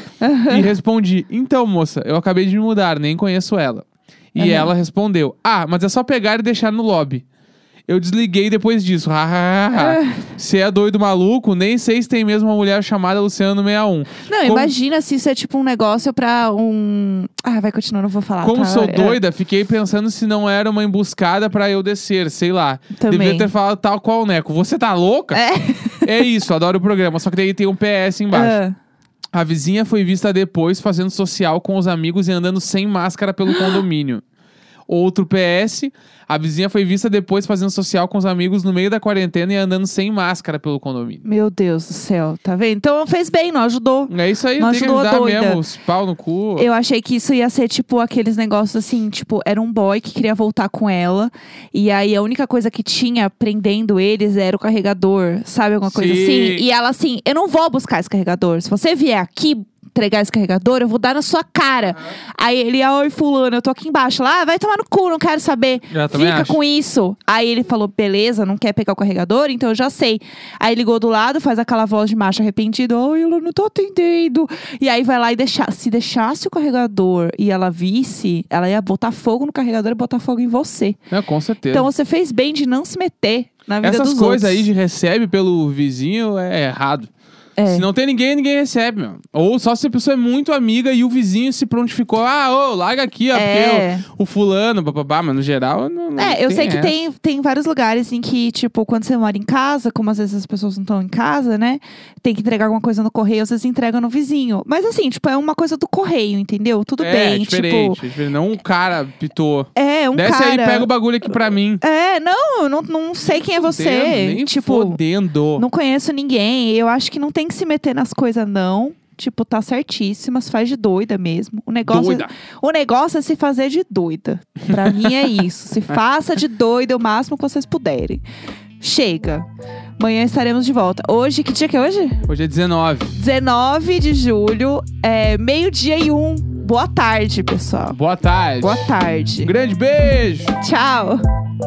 e respondi, então moça, eu acabei de me mudar, nem conheço ela. E Aham. ela respondeu, ah, mas é só pegar e deixar no lobby. Eu desliguei depois disso. Ha, ha, ha, ha. Se é doido maluco, nem sei se tem mesmo uma mulher chamada Luciano 61. Não, Como- imagina se isso é tipo um negócio pra um. Ah, vai continuar, não vou falar. Como tá? sou É, doida, fiquei pensando se não era uma emboscada pra eu descer, sei lá. Também. Devia ter falado tal qual o Neco. Você tá louca? É. É isso, adoro o programa. Só que daí tem um PS embaixo. Ah. A vizinha foi vista depois fazendo social com os amigos e andando sem máscara pelo condomínio. Outro PS. A vizinha foi vista depois fazendo social com os amigos no meio da quarentena e andando sem máscara pelo condomínio. Meu Deus do céu, tá vendo? Então fez bem, não ajudou. É isso aí, Não tem que ajudou a ajudar doida. mesmo. Os pau no cu. Eu achei que isso ia ser tipo aqueles negócios assim, tipo, era um boy que queria voltar com ela. E aí a única coisa que tinha prendendo eles era o carregador, sabe? Alguma coisa Sim. assim. E ela assim, eu não vou buscar esse carregador. Se você vier aqui entregar esse carregador, eu vou dar na sua cara. Aí ele, ai, fulano, eu tô aqui embaixo. Lá, "Ah, vai tomar no cu, não quero saber. Eu também Fica acho. com isso. Aí ele falou, beleza, não quer pegar o carregador? Então eu já sei. Aí ligou do lado, faz aquela voz de macho arrependido. Ai, ela não tô atendendo. E aí vai lá e deixa. Se deixasse o carregador e ela visse, ela ia botar fogo no carregador e botar fogo em você. Não, com certeza. Então você fez bem de não se meter na vida É. Essas dos coisas aí outros. de recebe pelo vizinho é errado. É. Se não tem ninguém, ninguém recebe, meu. Ou só se a pessoa é muito amiga e o vizinho se prontificou. Ah, ô, larga aqui, ó, É. porque o, o fulano, bababá, mas no geral não, não É, eu sei que essa. tem, tem vários lugares em que, tipo, quando você mora em casa, como às vezes as pessoas não estão em casa, né? Tem que entregar alguma coisa no correio, às vezes entrega no vizinho. Mas assim, tipo, é uma coisa do correio, entendeu? Tudo é, bem, diferente, tipo. diferente. Não um cara pitou. É, um Desce cara. aí e pega o bagulho aqui pra mim. É, não, eu não, não sei quem é você. Entendo, nem tipo, fodendo. não conheço ninguém. Eu acho que não tem que se meter nas coisas, não. Tipo, tá certíssima, se faz de doida mesmo. O negócio, Doida. o negócio é se fazer de doida. Pra mim é isso. Se faça de doida o máximo que vocês puderem. Chega. Amanhã estaremos de volta. Hoje, que dia que é hoje? Hoje é 19. 19 de julho, é, meio-dia e um. Boa tarde, pessoal. Boa tarde. Boa tarde. Um grande beijo. Tchau.